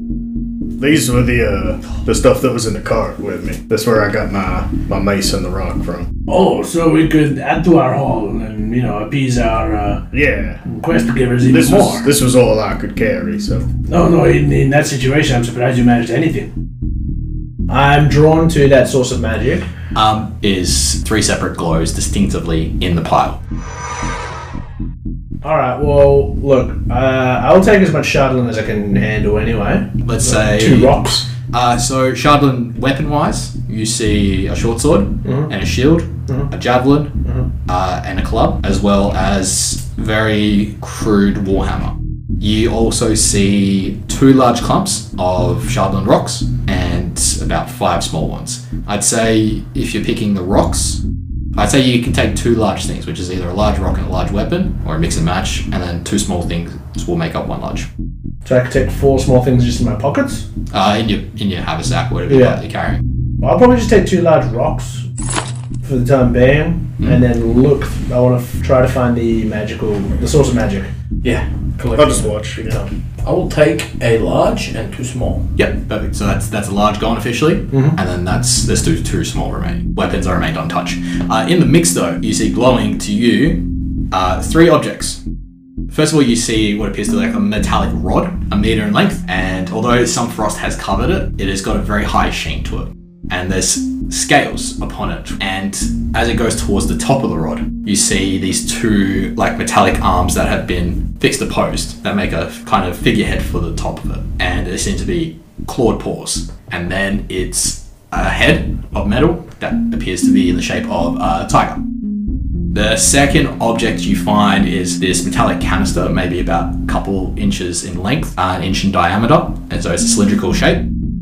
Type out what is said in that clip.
These were the uh, the stuff that was in the cart with me. That's where I got my my mace and the rock from. Oh, so we could add to our haul and, you know, appease our uh, Yeah, quest givers even this more. was this was all I could carry. So No, no, in, in that situation, I'm surprised you managed anything. I'm drawn to that source of magic. um, is three separate glows distinctively in the pile Alright, well, look, uh, I'll take as much Shardlin as I can handle anyway. let's say Two rocks. Uh, so, Shardlin, weapon wise, you see a short sword and a shield, a javelin, uh, and a club, as well as very crude warhammer. You also see two large clumps of Shardlin rocks and about five small ones. I'd say if you're picking the rocks, I'd say you can take two large things, which is either a large rock and a large weapon, or a mix and match, and then two small things will make up one large. So I can take four small things just in my pockets. Uh, in your in your haversack, whatever Yeah. you're carrying. Well, I'll probably just take two large rocks for the time being, and then look. I want to f- try to find the magical, the source of magic. Yeah. I'll just watch. Yeah. I will take a large and two small. Yep, perfect. So that's that's a large gone officially, and then that's there's two two small remaining. Weapons are remained untouched. Uh, in the mix, though, you see glowing to you uh, three objects. First of all, you see what appears to be like a metallic rod, a meter in length, and although some frost has covered it, it has got a very high sheen to it, and there's scales upon it. And as it goes towards the top of the rod, you see these two like metallic arms that have been fixed to post that make a kind of figurehead for the top of it, and they seem to be clawed paws. And then it's a head of metal that appears to be in the shape of a tiger. The second object you find is this metallic canister, maybe about a couple inches in length, uh, an inch in diameter, and so it's a cylindrical shape.